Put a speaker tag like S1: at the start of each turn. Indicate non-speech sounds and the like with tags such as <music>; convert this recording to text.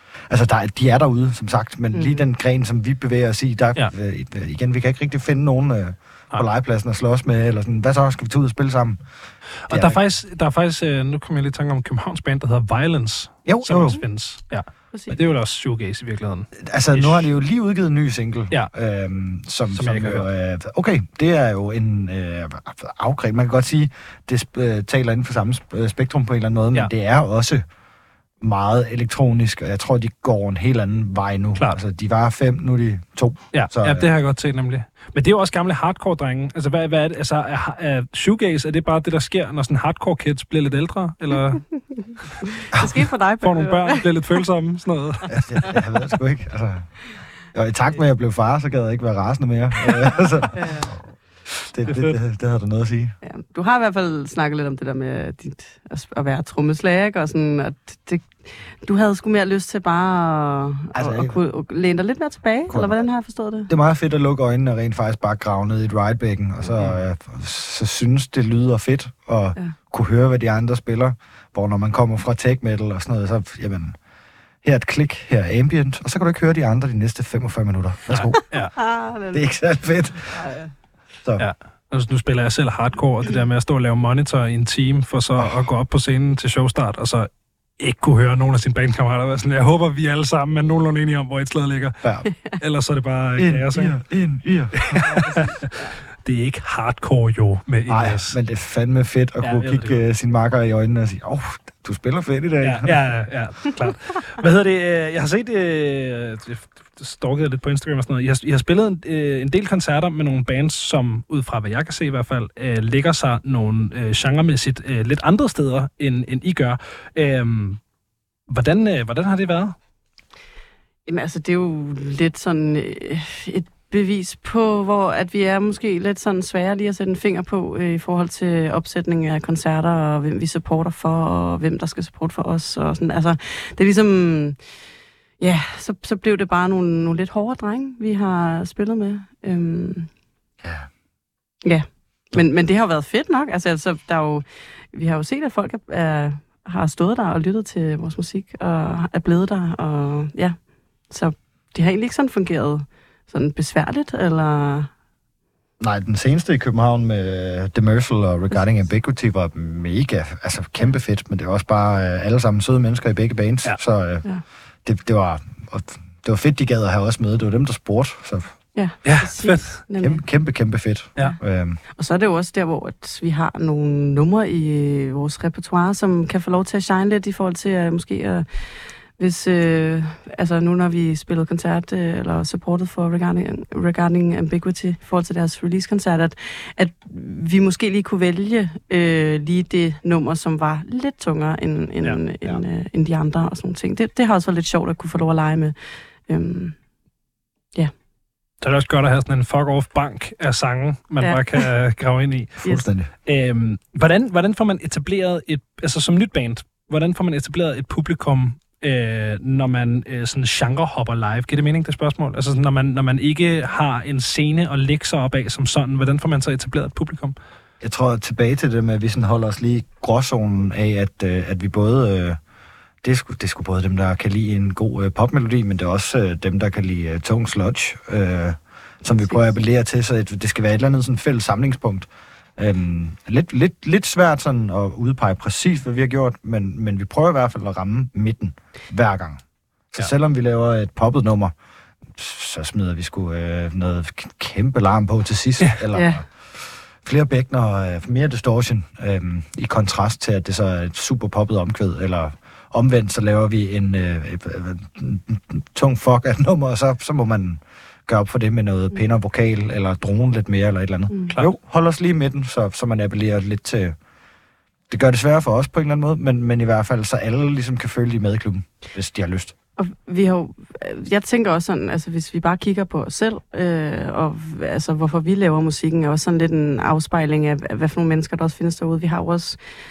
S1: Altså, der, er- de er derude, som sagt, men mm. lige
S2: Mhm.
S1: den gren, som vi bevæger os i, der,
S3: Ja.
S1: ja. øh, igen, vi kan ikke rigtig finde nogen øh, på legepladsen at slås med, eller sådan, hvad så, skal vi tage ud og spille sammen?
S3: Og
S1: Det
S3: der er,
S1: er-
S3: faktisk, der er faktisk, øh, nu kommer jeg lige i tanke om Københavns band, der hedder Violence,
S1: Jo,
S3: som
S1: jo,
S3: findes. Ja.
S2: præcis.
S3: Men det er jo også shoegaze i virkeligheden.
S1: Altså,
S3: Ish.
S1: nu har de jo lige udgivet en ny single.
S3: Ja.
S1: Øhm, som,
S3: Som
S1: som, jo, øh, okay, det er jo en øh, afgreb. Man kan godt sige, det sp- øh, taler inden for samme sp- øh, spektrum på en eller anden måde, men
S3: Ja.
S1: det er også meget elektronisk, og jeg tror, de går en helt anden vej nu.
S3: Klart.
S1: Altså, de var fem, nu er de to.
S3: Ja,
S1: Så,
S3: ja,
S1: øh,
S3: det har jeg godt set nemlig. Men det er jo også gamle hardcore-drenge. Altså, hvad, hvad er det? Altså, er, er shoegaze, er det bare det, der sker, når sådan hardcore kids bliver lidt ældre? Eller <laughs>
S2: Det sker for dig,
S3: får nogle børn, bliver lidt følsomme? Sådan noget.
S1: Altså, jeg, jeg ved det sgu ikke. Altså, og i takt med, at jeg blev far, så gad jeg ikke være rasende mere. Øh, <laughs> altså,
S2: Ja.
S1: det, det, det, det, det havde du noget at sige.
S2: Ja, du har i hvert fald snakket lidt om det der med dit, at, være trommeslager, ikke? og sådan, at det, du havde sgu mere lyst til bare at,
S1: Altså,
S2: at, at, kunne at læne dig lidt mere tilbage,
S1: Kunne-
S2: eller hvordan har jeg forstået det?
S1: Det er meget fedt at lukke øjnene og rent faktisk bare grave ned i et ridebækken, og så, øh, så synes det lyder fedt at
S2: Ja.
S1: ja. kunne høre, hvad de andre spiller. Hvor når man kommer fra tech metal og sådan noget, så jamen, her er et klik, her er ambient, og så kan du ikke høre de andre de næste 45 minutter. Værsgo.
S3: Ja.
S2: Ah, det,
S1: er ikke særlig fedt. Så
S3: Ja. Altså, nu spiller jeg selv hardcore, og det der med at stå og lave monitor i en time, for så at gå op på scenen til showstart, og så ikke kunne høre nogen af sine bandkammerater. være Sådan, jeg håber, vi alle sammen er nogenlunde enige om, hvor et slag ligger.
S1: ja. <laughs>
S3: Ellers så er det bare
S1: Ind,
S3: kaos, ikke?
S1: ind, ir. <laughs>
S3: Det er ikke hardcore jo med
S1: Nej, men det er fandme fedt at
S3: Ja,
S1: kunne kigge uh, sine makker i øjnene og sige, åh, oh, du spiller fedt i dag.
S3: Ja, ja, ja, ja, klart. Hvad hedder det? øh, Jeg har set, øh, det stalket lidt på Instagram og sådan noget. Jeg har, jeg har spillet en, øh, en del koncerter med nogle bands, som ud fra hvad jeg kan se i hvert fald, øh, ligger sig nogle øh, genremæssigt øh, lidt andre steder, end, end I gør. Øh, hvordan, øh, hvordan har det været?
S2: Jamen, altså, det er jo lidt sådan øh, et bevis på, hvor at vi er måske lidt sådan svære lige at sætte en finger på øh, i forhold til opsætning af koncerter, og hvem vi supporter for, og hvem der skal support for os. Og sådan. Altså, det er ligesom... Ja, så, så blev det bare nogle, nogle lidt hårde drenge, vi har spillet med. Øhm,
S1: Ja.
S2: Ja, men, men det har jo været fedt nok. Altså, altså der er jo, vi har jo set, at folk er, er, har stået der og lyttet til vores musik, og er blevet der, og ja, så det har egentlig ikke sådan fungeret sådan besværligt, eller...
S1: Nej, den seneste i København med Demersal og Regarding Ambiguity var mega, altså kæmpe fedt, men det var også bare øh, alle sammen søde mennesker i begge bands,
S3: Ja.
S1: så øh,
S2: Ja.
S1: Det, det, var, og det var fedt, de gad at have os med. Det var dem, der spurgte, så
S2: Ja,
S3: Ja, fedt.
S1: Kæmpe, kæmpe, kæmpe fedt.
S3: Ja.
S1: Øhm,
S2: Og så er det jo også der, hvor at vi har nogle numre i vores repertoire, som kan få lov til at shine lidt i forhold til at måske at hvis, øh, altså nu når vi spillede koncert, øh, eller supportet for Regarding, Regarding Ambiguity i forhold til deres release-koncert, at, at vi måske lige kunne vælge øh, lige det nummer, som var lidt tungere end, end,
S3: Ja,
S2: ja,
S3: ja.
S2: end, øh, end de andre og sådan nogle ting. Det, det har også været lidt sjovt at kunne få lov at lege med. Øhm,
S3: Så er det også godt at have sådan en fuck-off-bank af sange, man ja.
S2: Ja.
S3: bare kan <laughs> grave ind i.
S1: fuldstændig.
S3: Øhm, hvordan, hvordan får man etableret et, altså som nyt band, hvordan får man etableret et publikum, øh, når man øh, sådan genre-hopper live? Giver det mening, det spørgsmål? Altså sådan, når man, når man ikke har en scene at lægge sig op af som sådan, hvordan får man så etableret et publikum?
S1: Jeg tror tilbage til det med, at vi sådan holder os lige i gråzonen af, at, øh, at vi både... Øh, det er, sgu, det er sgu både dem, der kan lide en god øh, popmelodi, men det er også øh, dem, der kan lide øh, tung sludge, øh, som vi prøver at appellere til, så det, det skal være et eller andet sådan fælles samlingspunkt. Øhm, lidt, lidt, lidt svært sådan at udpege præcis, hvad vi har gjort, men, men vi prøver i hvert fald at ramme midten hver gang. Så
S3: Ja.
S1: selvom vi laver et poppet nummer, så smider vi sgu øh, noget kæmpe larm på til sidst, ja. eller
S2: Ja.
S1: flere bækkener, øh, mere distortion, øh, i kontrast til, at det så er et super poppet omkvæd, eller omvendt, så laver vi en øh, øh, øh, en tung fuck af et nummer, og så, så må man gøre op for det med noget pænere vokal, eller drone lidt mere, eller et eller andet.
S2: Mm.
S1: Jo, hold os lige i midten, så, så man appellerer lidt til... Det gør det sværere for os på en eller anden måde, men, men i hvert fald, så alle ligesom kan med i klubben, hvis de har lyst.
S2: Og vi har jo, jeg tænker også sådan, altså hvis vi bare kigger på os selv, øh, og altså hvorfor vi laver musikken, er også sådan lidt en afspejling af, hvad for nogle mennesker, der også findes derude. Vi har jo også